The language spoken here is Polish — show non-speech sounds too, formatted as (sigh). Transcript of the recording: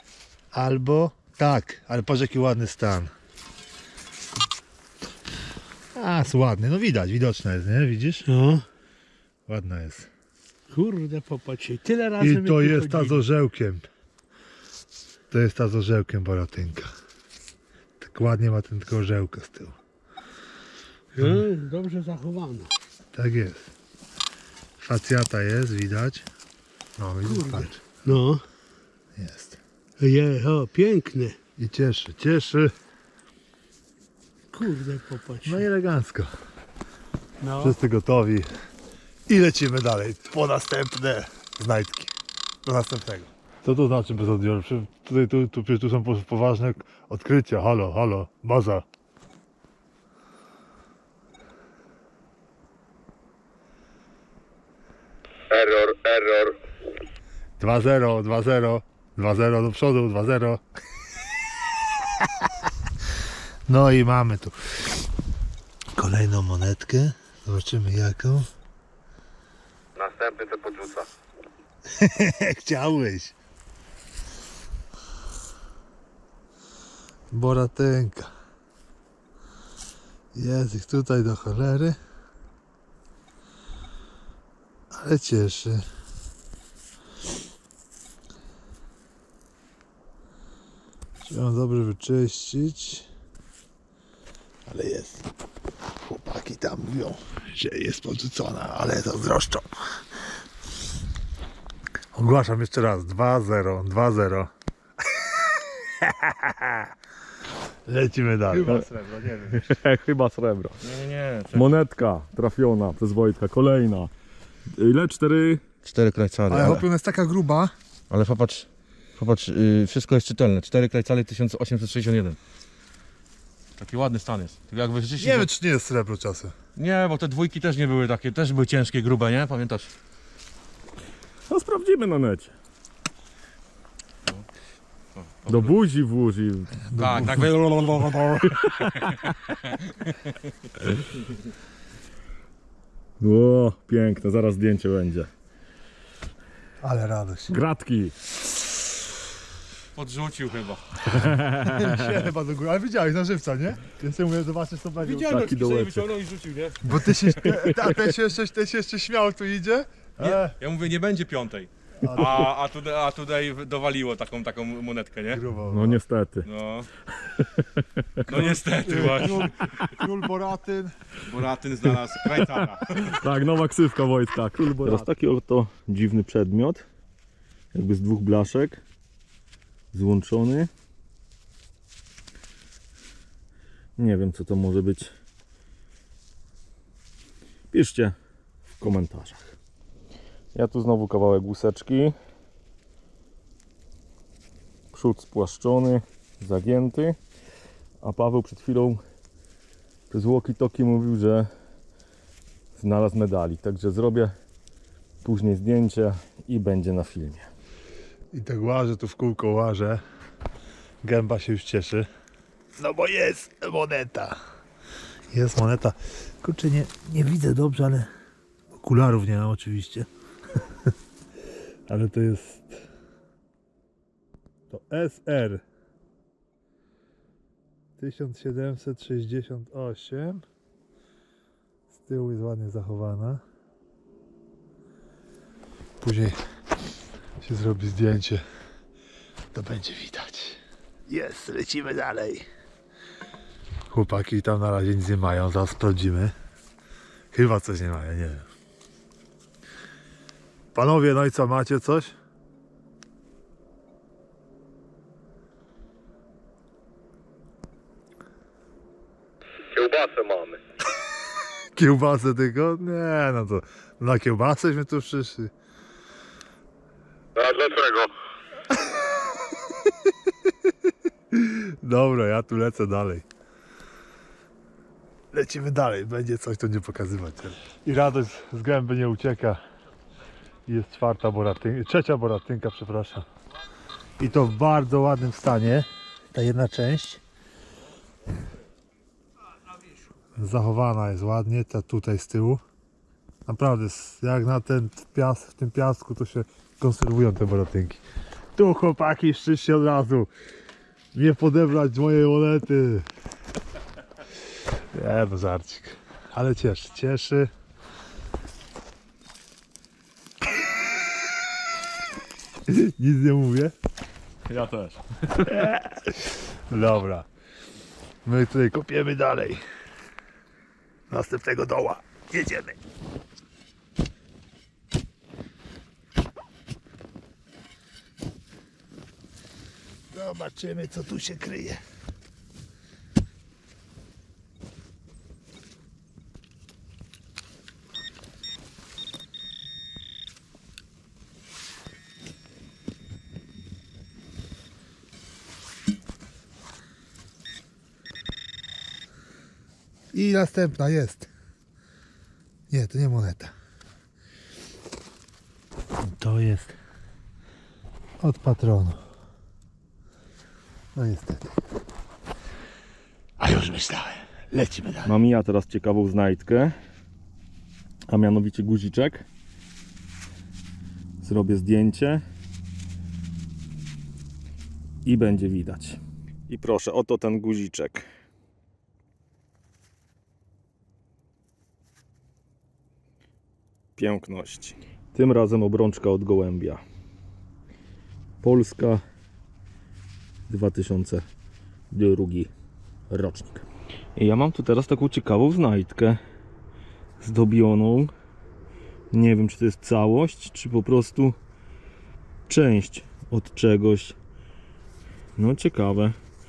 albo tak, ale patrz jaki ładny stan. A, jest ładny, no widać, widoczna jest, nie? Widzisz? No. Ładna jest. Kurde, popatrzcie. Tyle razy I my to jest ta z orzełkiem. To jest ta z orzełkiem Boratynka. Tak ładnie ma ten tylko orzełka z tyłu. No, dobrze zachowana. Tak jest. Facjata jest, widać. No, widzisz, patrz. No. Jest. Je, o, piękne. I cieszy, cieszy. Kurde, popatrz. No i elegancko. No. Wszyscy gotowi. I lecimy dalej po następne znajdki. Do następnego. Co to znaczy bez odbioru? Przy- Tutaj, tu, tu, przecież tu są po- poważne odkrycia. Halo, halo, baza. Error, error. 2-0, 2-0, 2-0 do przodu, 2-0. (laughs) No i mamy tu kolejną monetkę. Zobaczymy jaką. Następny to podrzuca. (laughs) Chciałeś. Boratynka. Jest ich tutaj do cholery. Ale cieszy. Trzeba dobrze wyczyścić. Ale jest. Chłopaki tam mówią, że jest podrzucona, ale to zroszczą. Ogłaszam jeszcze raz. 2-0, 2-0. Lecimy dalej. Chyba srebro, nie wiem. (laughs) Chyba srebro. Nie, nie, Monetka trafiona przez Wojtka, kolejna. Ile? Cztery? Cztery krajcale. Ale Ale, chłopie, ona jest taka gruba. ale popatrz, popatrz, yy, wszystko jest czytelne. Cztery krajcale 1861. Taki ładny stan jest. Tylko jak wyczyścić, Nie to- wiem, czy nie jest srebro czasem. nie, bo te dwójki też nie były takie, też były ciężkie, grube, nie? Pamiętasz? No sprawdzimy na necie. Do buzi włóż i Tak, tak. O, piękne, zaraz zdjęcie będzie. Ale radość. Gratki. Podrzucił chyba. (laughs) się chyba do góry. Ale widziałeś na żywca, nie? Więc ja mówię, zobaczysz co będzie. Widziałem, Taki jak dołeczek. wyciągnął i rzucił, nie? Bo ty się, te- (laughs) a ten się jeszcze, ten się jeszcze śmiał, tu idzie. Nie, E, ja mówię, nie będzie piątej. A, a, tutaj, a tutaj dowaliło taką, taką monetkę, nie? Grubo. No niestety. No. No niestety właśnie. Król, król Boratyn. Boratyn znalazł krajcara. Tak, nowa ksywka Wojtka. Król Teraz taki oto dziwny przedmiot. Jakby z dwóch blaszek. Złączony. Nie wiem co to może być. Piszcie w komentarzach. Ja tu znowu kawałek łuseczki. Przód spłaszczony, zagięty. A Paweł przed chwilą przez walkie-talkie mówił, że znalazł medali. Także zrobię później zdjęcie i będzie na filmie. I tak łażę tu w kółko łażę. Gęba się już cieszy. No bo jest moneta. Jest moneta. Kurczę, nie, nie widzę dobrze, ale okularów nie mam oczywiście. Ale to jest to SR 1768 z tyłu jest ładnie zachowana. Później się zrobi zdjęcie. To będzie widać. Jest, lecimy dalej. Chłopaki tam na razie nic nie mają zaraz sprawdzimy. Chyba coś nie mają, nie wiem panowie, no i co, macie coś? Kiełbasę mamy. (laughs) Kiełbasę tylko? Nie, no to na kiełbasęśmy tu przyszli. A dlaczego? (laughs) Dobra, ja tu lecę dalej. Lecimy dalej, będzie coś to nie pokazywać. I radość z gęby nie ucieka. Jest czwarta boratynka, trzecia boratynka, przepraszam. I to w bardzo ładnym stanie. Ta jedna część. Zachowana jest ładnie, ta tutaj z tyłu. Naprawdę, jak na ten pias, w tym piasku to się konserwują te boratynki. Tu chłopaki, szczęście od razu nie podebrać mojej monety. Nie no żarcik. Ale cieszy, cieszy. Nic nie mówię. Ja też. (laughs) Dobra. My tutaj kopiemy dalej. Następnego doła. Jedziemy. Zobaczymy co tu się kryje. I następna jest. Nie, to nie moneta. To jest od patronu. No niestety. A już myślałem. Lecimy dalej. Mam ja teraz ciekawą znajdkę. A mianowicie guziczek. Zrobię zdjęcie. I będzie widać. I proszę, oto ten guziczek. Piękności. Tym razem obrączka od gołębia. Polska 2002 rocznik. I ja mam tu teraz taką ciekawą znajdkę zdobioną. Nie wiem, czy to jest całość, czy po prostu część od czegoś. No ciekawe.